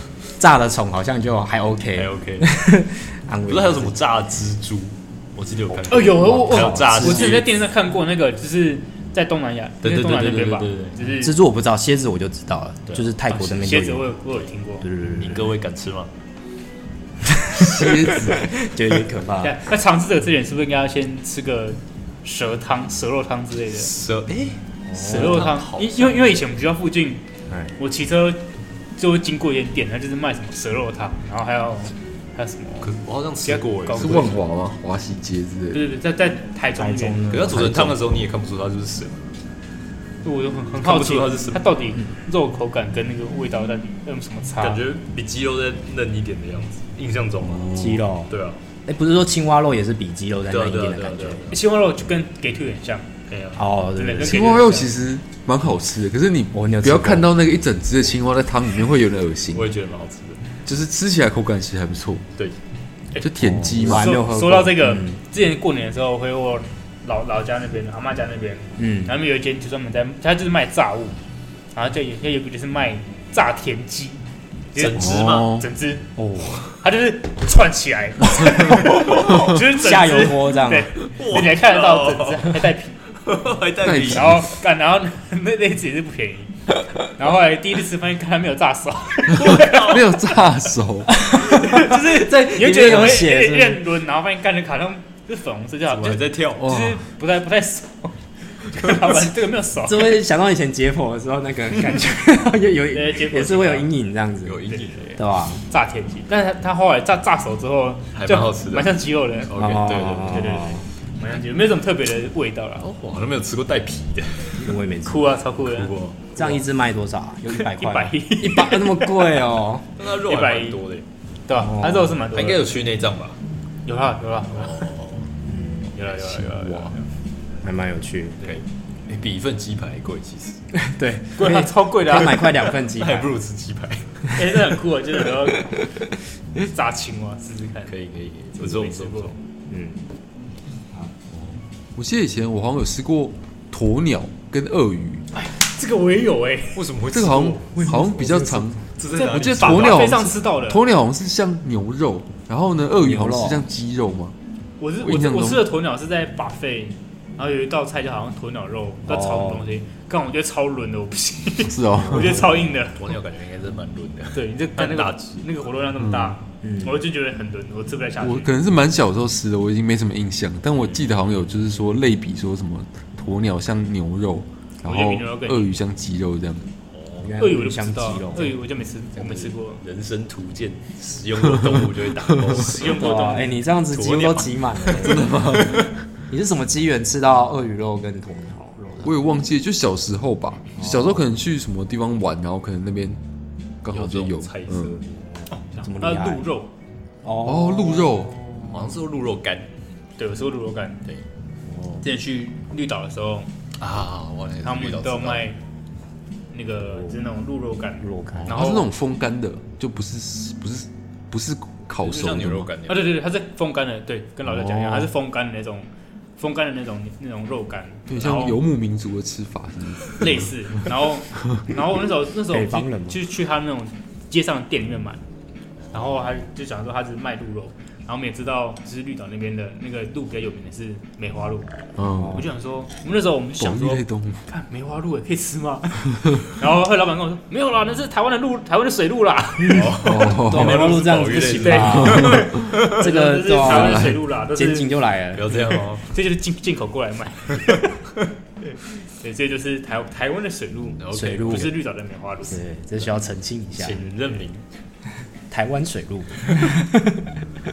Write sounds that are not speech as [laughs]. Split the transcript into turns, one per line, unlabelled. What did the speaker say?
炸的虫好像就
还
还
哎
OK，
OK。
安慰。
不是还有什么炸蜘蛛？我记得有看过。
哦有我
还有
我
炸
我之前在
蜘蛛。
电视上看过那个，就是在东南亚，
对
因为
对
东
对
南
对
亚那边
对
吧
对，
就
蜘
是
蛛我不知道，蝎子我就知道了，
对
就是泰国那边
蝎
就
子
有。
我有我有听过，
对对对
你各位敢吃吗？
蝎子，
对，觉得有点可怕。
对啊那尝试这个之前，是不是应该要先吃个蛇汤、蛇肉汤之类的？
蛇哎，
蛇肉汤
好，
因因为因为以前我们学校附近
哎，
我骑车就会经过一间店，它就是卖什么蛇肉汤，然后还有还有什么，
可是我好像吃过哎
搞。
是万华吗？华西街之类的。
对对对，在在台中
台
那
中
边，
可是它煮成汤的时候，你也看不出它就是蛇。
我就很很好奇
看不出它是什么嗯
它到底肉口感跟那个味道到底有什么差？
感觉比鸡肉再嫩一点的样子，印象中啊，
鸡肉，
对啊，
哎，不是说青蛙肉也是比鸡哦肉再
对啊
嫩一
对啊
点的
对啊
感觉
对啊，
青欸蛙肉就跟给兔很像，
哎呀，
哦，对对
对不对？
对，
青蛙肉其实蛮好吃的，可是你
我没有吃
不要
过
看到那个一整只的青蛙在汤里面会有点恶心
我，也觉得蛮好吃的。
就是吃起来口感其实还不错，
对，
就田鸡
哦我
嘛
还。没有喝
说
过
说到这个，
嗯
之前过年的时候回我老老家那边，阿妈家那边，
嗯，
然后有一间就专门在，它就是卖炸物，然后就有也有一个就是卖炸田鸡，就是
整只嘛，
哦
整只， [laughs]
哦，
它就是串起
[laughs]
来，就是整只
下油锅这样
对，而且还看得到整只还带皮，
还带
带
皮
皮
然后干，然后那那一只也是不便宜，然后后来第一次吃发现，看它没有炸熟，
没有炸熟，
[laughs] 就是
在
你会
里
觉得
面
有
有
一
血
点
是
一
不是？
点轮，然后发现干的卡通是粉红色，就好
我还
就
在跳，
哇
就是不太不太熟，就老板这个没有熟。
这会想到以前解剖的时候那个感觉，有有
对解剖
也是会有阴影这样子，
有阴影欸
对吧？
炸田鸡，但是他他后来炸炸熟之后，
还
就
蛮好吃的
蛮像鸡肉的，
哦
OK，对对对
对对对，蛮像鸡肉，没有什么特别的味道啦。
哦，我好像没有吃过带皮的，
我也没吃。
酷啊，超酷的，
不过
这样一只卖多少啊？有一百块吗？
100
一百那么贵哦？
但它肉还蛮多的耶，
[laughs] 对吧
哦？
它肉是蛮
它
多的，
应该有去内脏吧？
有啦有啦有啦， [laughs] 有啦有啦有啦有啦，
还蛮有趣。
对，哎比一份鸡排还贵，其实
对，
贵啊，超贵的啊
他，买快两份鸡
那还
排
不，如吃鸡排。
哎，这很酷啊，就是然后炸青蛙试试看，
可以可以，可以不错不错不错。
嗯，
我记得以前我好像有吃过鸵鸟跟鳄鱼，
这个我也有哎，
为什么会
这个好像好像比较常。
这
这
在哪
我
里
记得
法
鸵鸟
非常吃到的，
鸵鸟好像是像牛肉，然后呢，鳄鱼好像
牛肉
是像鸡肉嘛。
我是
我
我
印
是
象
我
中
吃的鸵鸟是在 buffet，然后有一道菜就好像鸵鸟肉，不知道炒什么东西，干我觉得超轮的，我不行，
是哦，
[laughs]
[laughs]
我觉得超硬的。
鸵鸟感觉应该是蛮嫩的。
对，你这干那
很大
个那个火肉量那么大，我就觉得很嗯轮，我吃不太下
我
去。
可能是蛮小时候吃的，我已经没什么印象，但我记得好像有就是说类比说什么鸵鸟像牛肉，然
我觉得
后
比牛肉更
鳄鱼像鸡肉这样。
原来
鳄鱼我就不
香
知
鸡
道
肉，
鳄。鱼我就没吃，我没吃过，
人生图鉴，使用过动物就会打勾。
[laughs] 使用过的
哇，
东
哎、
西。
你这样子几乎都挤满
[laughs]
了，真的吗？你是什么机缘吃到鳄鱼肉跟鸵鸟肉的？
我也忘记了，就小时候吧，小时候可能去什么地方玩，然后可能那边刚好就有
有这种菜，色
嗯，
怎么
呃
厉害
鹿肉，
哦，鹿肉，
好像是鹿肉干
对，我吃过鹿肉干。
对，
之前去绿岛的时候，
啊，我
他们都有卖那个就是那种哦鹿肉哦干，
鹿肉干
然
它是
后
那种风干的，就不是不是不是烤熟的
像牛肉
嘛。
干
啊，对对对，它是风干的，对，跟老廖讲一样，
哦
它是风干的那种，风干的那种那种肉干，
对，
然
像
后
游牧民族的吃法是不是
类似，
[laughs]
然后然后我那时候那时候
北方人吗
去去去他那种街上的店里面买，然后他就讲说他只是卖鹿肉，然后我们也知道就是绿岛那边的那个鹿比较有名的是梅花鹿，
嗯
哦
我，就想说，我们那时候我们就
保
想
育
说
类。动物，
看梅花鹿也可以吃吗？ [laughs] 然后后来老板跟我说没有啦，那是台湾的鹿，台湾的水鹿啦，
哦
[laughs]
对，哦梅花鹿这样子不行吧？ [laughs] 这个
这是台湾的水
对
鹿啦，
吧？
都
监
是
禁就来
不
了，
要这样哦。
这就是进进口过来卖。 [laughs] 对，这就是台台湾的水鹿，
水鹿
不是绿岛的梅花鹿。
对，这需要澄清一下。
请认明，
台湾水鹿，